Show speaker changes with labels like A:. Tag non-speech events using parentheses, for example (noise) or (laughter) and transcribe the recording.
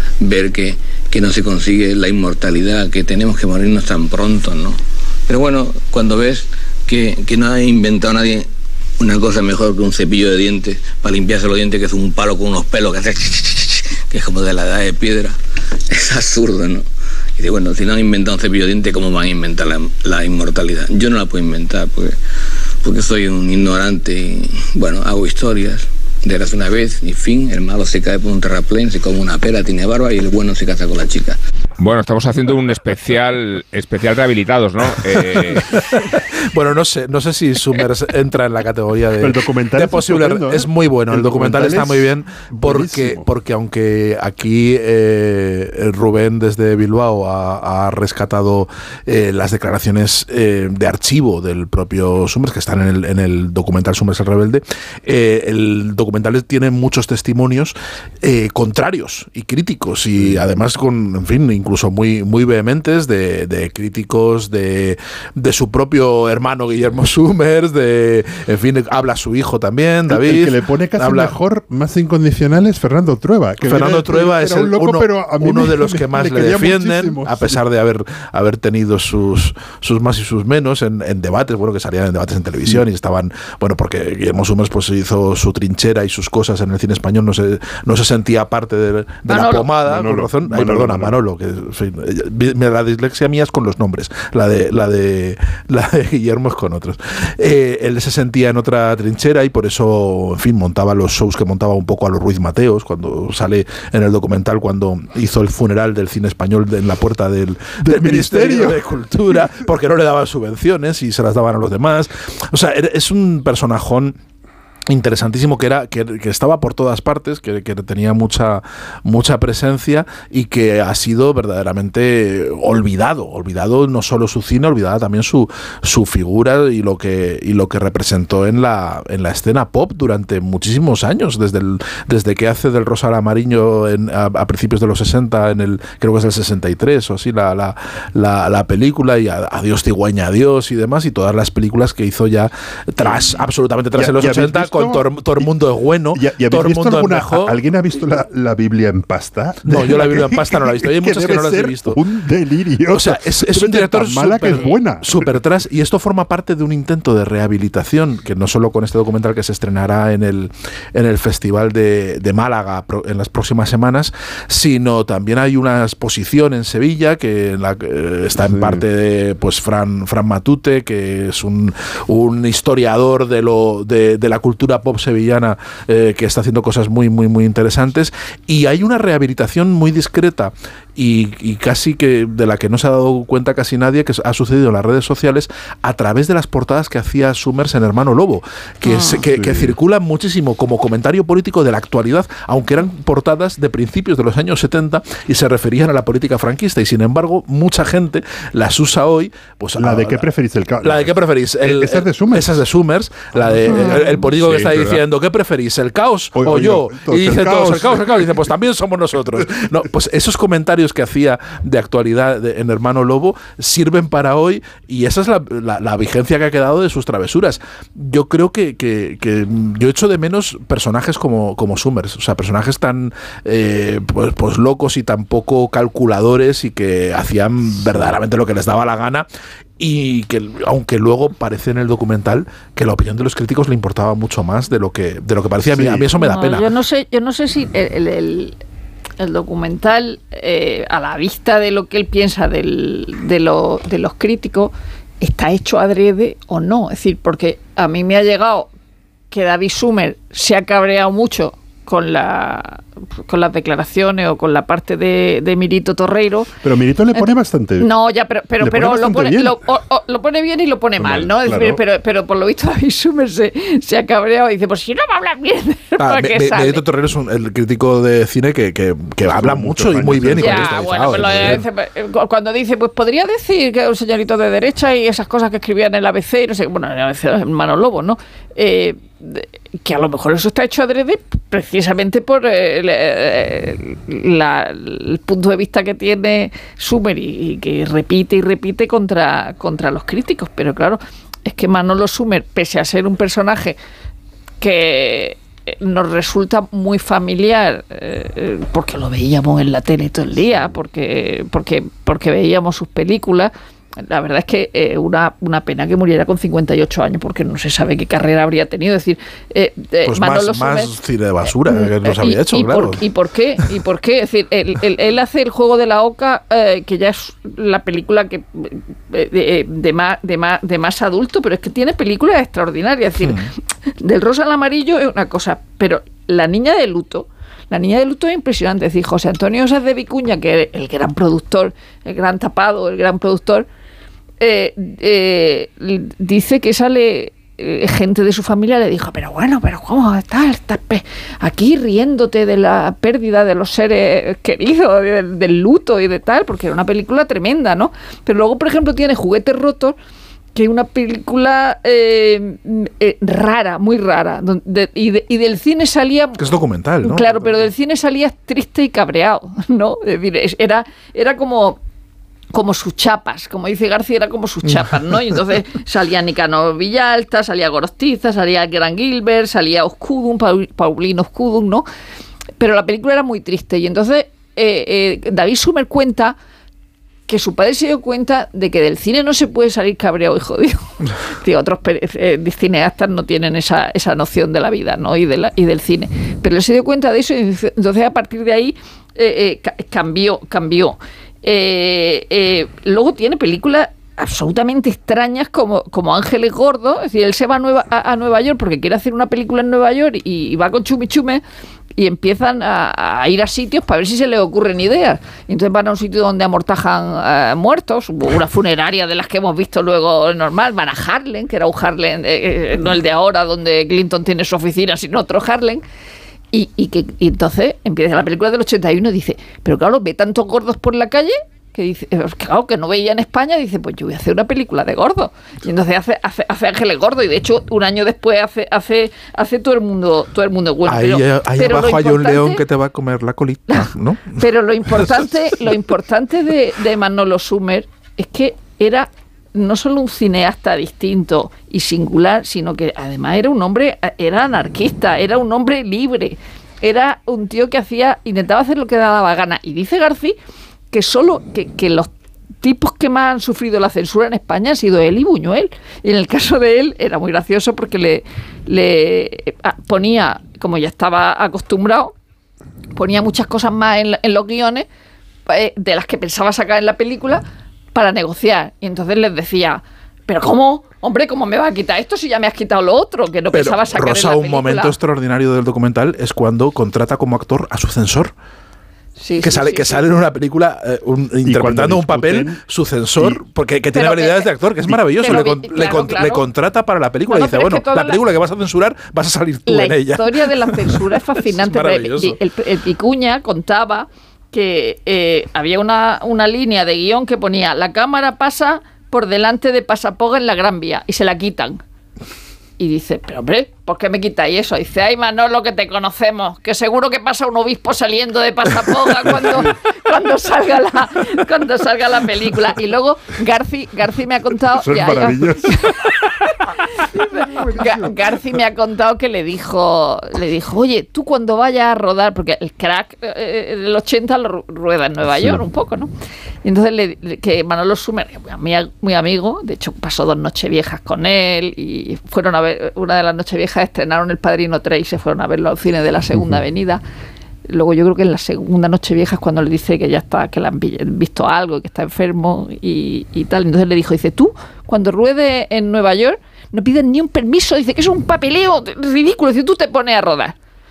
A: ver que, que no se consigue la inmortalidad, que tenemos que morirnos tan pronto, ¿no? Pero bueno, cuando ves que, que no ha inventado nadie una cosa mejor que un cepillo de dientes para limpiarse los dientes, que es un palo con unos pelos que hace es como de la edad de piedra, (laughs) es absurdo, ¿no? Y dice, bueno, si no han inventado un cepillo de dientes, ¿cómo van a inventar la, la inmortalidad? Yo no la puedo inventar porque, porque soy un ignorante y, bueno, hago historias. De eras una vez, y fin, el malo se cae por un terraplén, se come una pera, tiene barba y el bueno se casa con la chica.
B: Bueno, estamos haciendo un especial especial rehabilitados, ¿no? Eh, (laughs)
C: Bueno, no sé, no sé si Summers entra en la categoría de,
D: el documental
C: de
D: es
C: posible.
D: ¿eh?
C: Es muy bueno, el,
D: El
C: documental,
D: documental
C: está muy bien porque,
D: buenísimo.
C: porque aunque aquí eh, Rubén desde Bilbao ha, ha rescatado eh, las declaraciones eh, de archivo del propio Summers, que están en el, en el documental Summers el Rebelde, eh, el documental tiene muchos testimonios eh, contrarios y críticos y además con, en fin, incluso muy, muy vehementes de, de críticos de, de su propio hermano Guillermo (laughs) Summers, de, en fin, habla su hijo también, David.
D: El que le pone casi
C: habla,
D: mejor, más incondicional es Fernando Trueba. que
C: Fernando
D: era-
C: Trueba es
D: un
C: el
D: loco,
C: uno,
D: pero a mí
C: uno
D: me-
C: de los que (laughs) más le, defienden,
D: muchísimo,
C: a pesar de haber, haber tenido sus, sus más y sus menos en, en debates, bueno, que salían en debates en televisión y estaban, bueno, porque Guillermo Summers pues hizo su trinchera y sus cosas en el cine español, no se, no se sentía parte de, de la pomada,
D: Manolo,
C: con razón, ay,
D: Manolo,
C: perdona,
D: Manolo.
C: Manolo, que en fin, eh, la dislexia mía es con los nombres, la de, la de, la de (laughs) Guillermo es con otros. Eh, él se sentía en otra trinchera y por eso, en fin, montaba los shows que montaba un poco a los Ruiz Mateos, cuando sale en el documental, cuando hizo el funeral del cine español en la puerta del, del Ministerio de Cultura, porque no le daban subvenciones y se las daban a los demás. O sea, es un personajón interesantísimo que era que, que estaba por todas partes que, que tenía mucha mucha presencia y que ha sido verdaderamente olvidado olvidado no solo su cine olvidada también su su figura y lo que y lo que representó en la en la escena pop durante muchísimos años desde el, desde que hace del Rosa al Amarillo en, a, a principios de los 60 en el creo que es el 63 o así la, la, la, la película y a- Adiós Cigüeña Adiós y demás y todas las películas que hizo ya tras absolutamente tras
D: ¿Ya-
C: en los
D: ya habéis
C: 80
D: visto?
C: Con todo, todo el mundo es bueno
D: ¿Y, y habéis
C: todo el mundo es
D: alguna-
C: mejor
D: ¿Alguien ha visto la, la Biblia en pasta?
C: no, yo la (laughs) Biblia en pasta no la he visto. Hay muchas que no las he visto.
D: Un delirio.
C: O sea, es, es un director
D: tan mala que es buena.
C: súper tras y esto forma parte de un intento de rehabilitación que no solo con este documental que se estrenará en el en el festival de, de Málaga en las próximas semanas, sino también hay una exposición en Sevilla que en la que, eh, está en parte de pues Fran Fran Matute que es un, un historiador de lo de, de la cultura pop sevillana eh, que está haciendo cosas muy muy muy interesantes. Y hay una rehabilitación muy discreta y, y casi que de la que no se ha dado cuenta casi nadie que ha sucedido en las redes sociales a través de las portadas que hacía Summers en Hermano Lobo que, se- que, que circulan muchísimo como comentario político de la actualidad aunque eran portadas de principios de los años 70 y se referían a la política franquista y sin embargo mucha gente las usa hoy pues
D: La
C: a-
D: de qué preferís el caos.
C: la de qué preferís el,
D: Esa es de
C: Summers esa es de Summers la de el, el político que está
D: verdad.
C: diciendo ¿qué preferís el caos o,
D: O- o
C: yo? y
D: el
C: dicen todos
D: caos.
C: el caos el caos y dice pues también somos nosotros (laughs) no pues esos comentarios que hacía de actualidad de- en Hermano Lobo sirven para hoy y esa es la, la- la vigencia que ha quedado de sus travesuras. Yo creo que, que- que yo echo de menos personajes como, como Summers o sea personajes tan eh, pues, pues locos y tan poco calculadores y que hacían verdaderamente lo que les daba la gana y que aunque luego parece en el documental que la opinión de los críticos le importaba mucho más de lo que de lo que parecía. A mí, a mí eso me da
E: No,
C: pena.
E: Yo no sé, yo no sé si el, el- el- el documental, eh, a la vista de lo que él piensa del- de, lo- de los críticos, está hecho adrede o no. Es decir, porque a mí me ha llegado que David Sumer se ha cabreado mucho con la con las declaraciones o con la parte de, de Mirito Torreiro.
D: Pero Mirito le pone bastante.
E: No, ya, pero, pero,
D: pone
E: pero lo, pone,
D: bien.
E: lo, o- o- lo pone bien y lo pone mal, ¿no? Es
D: claro.
E: decir, pero, pero por lo visto (laughs) David Sumer se, se ha cabreado y dice, pues si no me hablan bien, (laughs)
C: Ah. Benedetto Torrero es un- el crítico de cine que, que, que habla mucho y muy bien y
E: Ya, bueno, pues
C: bien.
E: dice, eh, cuando dice, pues podría decir que un señorito de derecha y esas cosas que escribía en el ABC, y no sé, bueno, en el ABC, hermano Lobo, ¿no? Eh, que a lo mejor eso está hecho adrede precisamente por eh, el, eh, el punto de vista que tiene Sumer y, que repite y repite contra, contra los críticos. Pero claro, es que Manolo Sumer, pese a ser un personaje que nos resulta muy familiar porque lo veíamos en la tele todo el día, porque, porque, porque veíamos sus películas. La verdad es que eh, una, una pena que muriera con 58 años porque no se sabe qué carrera habría tenido. Es decir, eh, eh,
C: Pues
E: Manolo
C: más, cine de basura que nos
E: eh,
C: había
E: y,
C: hecho,
E: y
C: claro.
E: por, ¿Y por qué? ¿Y por qué? Es decir, él, él- él hace el juego de la oca, eh, que ya es la película que eh, de, de más, de, más, de más adulto, pero es que tiene películas extraordinarias. Es decir, del rosa al amarillo es una cosa, pero la niña de luto. La niña de luto es impresionante. Es decir, José Antonio Osas de Vicuña, que es el gran productor, el gran tapado, el gran productor, eh, eh, dice que sale eh, gente de su familia le dijo, pero bueno, pero ¿cómo estás? Estás aquí riéndote de la pérdida de los seres queridos, del, del luto y de tal, porque era una película tremenda, ¿no? Pero luego, por ejemplo, tiene Juguetes Rotos, que es una película eh, eh, rara, muy rara, donde- y, de- y del cine salía
C: Que es documental, ¿no?
E: Claro, pero del cine salías triste y cabreado, (laughs) ¿no? Es decir, es- era, era como como sus chapas, como dice García, era como sus chapas, ¿no? Y entonces (laughs) salía Nicanor Villalta, salía Gorostiza, salía Gran Gilbert, salía Oscudum, Paul- Paulino Oscudum, ¿no? Pero la película era muy triste y entonces eh, eh, David Sumer cuenta que su padre se dio cuenta de que del cine no se puede salir cabreado y jodido. (laughs) Otros eh, cineastas no tienen esa, esa noción de la vida ¿no? y, de la- y del cine. Pero él se dio cuenta de eso y entonces a partir de ahí eh, eh, ca- cambió, cambió. Eh, eh, luego tiene películas absolutamente extrañas como, como Ángeles Gordo, es decir, él se va a Nueva, a, Nueva York porque quiere hacer una película en Nueva York y, va con Chumichume y empiezan a, ir a sitios para ver si se les ocurren ideas. Entonces van a un sitio donde amortajan eh, muertos, una funeraria de las que hemos visto luego normal, van a Harlem, que era un Harlem, eh, eh, no el de ahora donde Clinton tiene su oficina, sino otro Harlem. Y, y que, y entonces empieza la película del 81 y dice, pero claro, ve tantos gordos por la calle que dice, eh, claro, que no veía en España, dice, pues yo voy a hacer una película de gordo. Y entonces hace, hace, hace Ángeles Gordo, y de hecho, un año después hace, hace, hace todo el mundo, todo el mundo bueno.
C: Ahí,
E: pero,
C: ahí
E: pero lo
C: abajo hay un león que te va a comer la colita, ¿no? (laughs)
E: Pero lo (laughs) importante, lo importante de, de Manolo Sumer es que era no solo un cineasta distinto y singular, sino que además era un hombre, era anarquista, era un hombre libre, era un tío que hacía, intentaba hacer lo que daba gana. Y dice García que solo que, que los tipos que más han sufrido la censura en España han sido él y Buñuel. Y en el caso de él era muy gracioso porque le, le ah, ponía, como ya estaba acostumbrado, ponía muchas cosas más en, en los guiones eh, de las que pensaba sacar en la película para negociar. Y entonces les decía, pero ¿cómo? Hombre, ¿cómo me vas a quitar esto si ya me has quitado lo otro? Que no
C: Pero,
E: pensaba sacar
C: Rosa,
E: en la
C: un momento extraordinario del documental es cuando contrata como actor a su censor.
E: Sí,
C: que
E: sí,
C: sale,
E: sí,
C: que
E: sí.
C: sale en una película eh, un- interpretando un papel su censor, porque que tiene
E: Pero,
C: habilidades
E: eh,
C: de actor, que es maravilloso.
E: pero
C: Le, le
E: claro,
C: con-
E: claro.
C: le contrata para la película
E: No,
C: y dice,
E: es que
C: bueno, la
E: la-
C: película que vas a censurar vas a salir tú
E: la
C: en ella.
E: historia de la censura es (laughs) fascinante.
C: Es maravilloso.
E: el, el- el Picuña contaba que eh, había una, una línea de guion que ponía la cámara pasa por delante de Pasapoga en la Gran Vía y se la quitan. Y dice, pero hombre, ¿por qué me quitáis eso? Dice, ay Manolo, que te conocemos, que seguro que pasa un obispo saliendo de Pasapoga cuando, (laughs) cuando, salga, la, cuando salga la película. Y luego Garci, Garci me ha contado...
D: Es
E: ya- (laughs) Garci me ha contado que le dijo, le dijo, oye, tú cuando vayas a rodar, porque el crack eh, del 80 lo ru- rueda en Nueva
D: Sí.
E: York un poco, ¿no? Y entonces le, que Manolo Sumer, muy amigo, de hecho pasó dos noches viejas con él y fueron a ver, una de las noches viejas estrenaron El Padrino 3 y se fueron a verlo al cine de la Segunda Avenida. Luego yo creo que en la segunda noche vieja es cuando le dice que ya está, que le han vi- visto algo, que está enfermo y, y tal. Entonces le dijo, dice, tú cuando ruede en Nueva York no pides ni un permiso, dice que es un papeleo ridículo, dice, tú te pones a rodar.